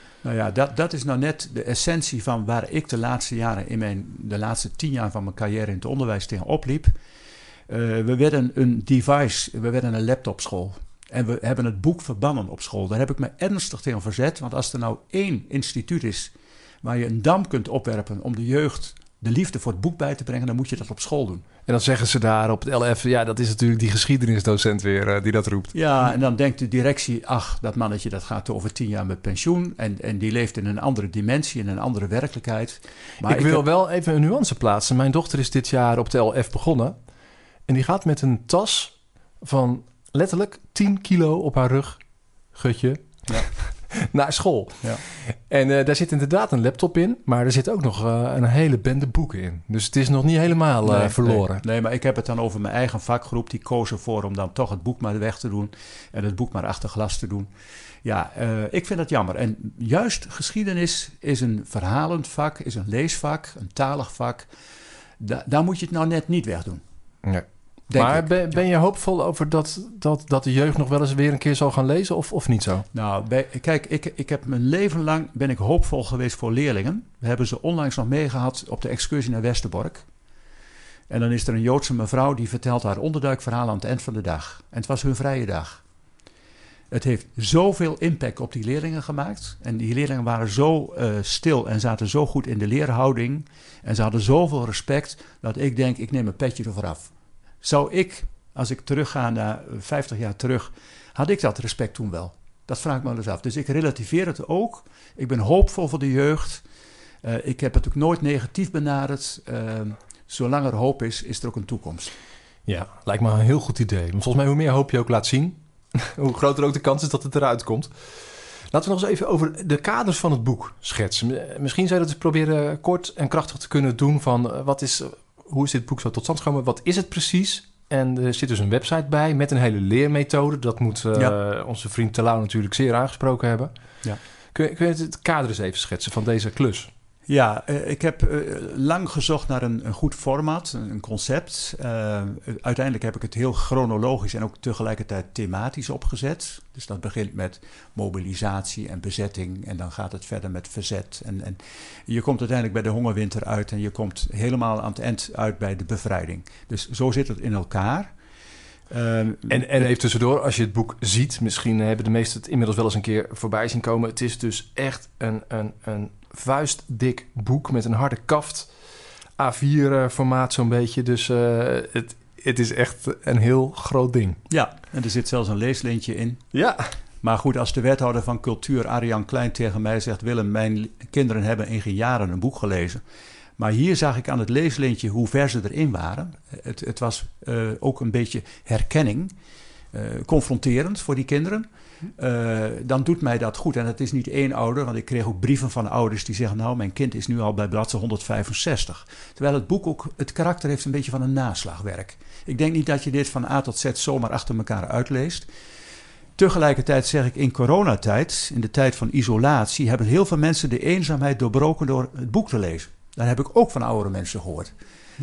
Nou ja, dat, dat is nou net de essentie van waar ik de laatste jaren in mijn, de laatste tien jaar van mijn carrière in het onderwijs tegen opliep. Eh, we werden een device, we werden een laptopschool. En we hebben het boek verbannen op school. Daar heb ik me ernstig tegen verzet. Want als er nou één instituut is waar je een dam kunt opwerpen om de jeugd de liefde voor het boek bij te brengen, dan moet je dat op school doen. En dan zeggen ze daar op het LF, ja, dat is natuurlijk die geschiedenisdocent weer eh, die dat roept. Ja, en dan denkt de directie, ach, dat mannetje dat gaat over tien jaar met pensioen. En, en die leeft in een andere dimensie, in een andere werkelijkheid. Maar ik wil heb- wel even een nuance plaatsen. Mijn dochter is dit jaar op de LF begonnen. En die gaat met een tas van letterlijk 10 kilo op haar rug, gutje, Ja. naar school. Ja. En eh, daar zit inderdaad een laptop in, maar er zit ook nog eh, een hele bende boeken in. Dus het is nog niet helemaal eh, Nee, verloren. Nee, nee, maar ik heb het dan over mijn eigen vakgroep. Die koos ervoor om dan toch het boek maar weg te doen. En het boek maar achter glas te doen. Ja, ik vind dat jammer. En juist geschiedenis is een verhalend vak, is een leesvak, een talig vak. Da- daar moet je het nou net niet wegdoen. Nee. Maar ben, ben je hoopvol over dat, dat, dat de jeugd nog wel eens weer een keer zal gaan lezen of, of niet zo? Nou, bij, kijk, ik, ik heb mijn leven lang ben ik hoopvol geweest voor leerlingen. We hebben ze onlangs nog meegehad op de excursie naar Westerbork. En dan is er een Joodse mevrouw die vertelt haar onderduikverhaal aan het eind van de dag. En het was hun vrije dag. Het heeft zoveel impact op die leerlingen gemaakt. En die leerlingen waren zo eh, stil en zaten zo goed in de leerhouding. En ze hadden zoveel respect dat ik denk, ik neem een petje ervoor af. Zou ik, als ik terugga naar eh, 50 jaar terug, had ik dat respect toen wel? Dat vraag ik me wel af. Dus ik relativeer het ook. Ik ben hoopvol voor de jeugd. Eh, ik heb het ook nooit negatief benaderd. Eh, zolang er hoop is, is er ook een toekomst. Ja, lijkt me een heel goed idee. Want volgens mij hoe meer hoop je ook laat zien, hoe groter ook de kans is dat het eruit komt. Laten we nog eens even over de kaders van het boek schetsen. Misschien zou je dat eens proberen kort en krachtig te kunnen doen van eh, wat is, hoe is dit boek zo tot stand gekomen? Wat is het precies? En er zit dus een website bij met een hele leermethode. Dat moet eh, Ja. onze vriend Telau natuurlijk zeer aangesproken hebben. Ja. Kun, je- kun je het kader eens even schetsen van deze klus? Ja, uh, ik heb uh, lang gezocht naar een, goed format, een, concept. Uh, uiteindelijk heb ik het heel chronologisch en ook tegelijkertijd thematisch opgezet. Dus dat begint met mobilisatie en bezetting en dan gaat het verder met verzet. En, en je komt uiteindelijk bij de hongerwinter uit en je komt helemaal aan het eind uit bij de bevrijding. Dus zo zit het in elkaar. en, en even tussendoor, als je het boek ziet, misschien hebben de meesten het inmiddels wel eens een keer voorbij zien komen. Het is dus echt een, een, een vuistdik boek met een harde kaft. A4-formaat zo'n beetje. Dus uh, het, het is echt een heel groot ding. Ja, en er zit zelfs een leeslintje in. Ja. Maar goed, als de wethouder van cultuur, Arjan Klein, tegen mij zegt... Willem, mijn kinderen hebben in geen jaren een boek gelezen. Maar hier zag ik aan het leeslintje hoe ver ze erin waren. Het, het was uh, ook een beetje herkenning. Uh, confronterend voor die kinderen. Uh, dan doet mij dat goed. En het is niet één ouder, want ik kreeg ook brieven van ouders die zeggen: Nou, mijn kind is nu al bij bladzijde 165. Terwijl het boek ook het karakter heeft een beetje van een naslagwerk. Ik denk niet dat je dit van A tot Z zomaar achter elkaar uitleest. Tegelijkertijd zeg ik, in coronatijd, in de tijd van isolatie, hebben heel veel mensen de eenzaamheid doorbroken door het boek te lezen. Dat heb ik ook van oudere mensen gehoord.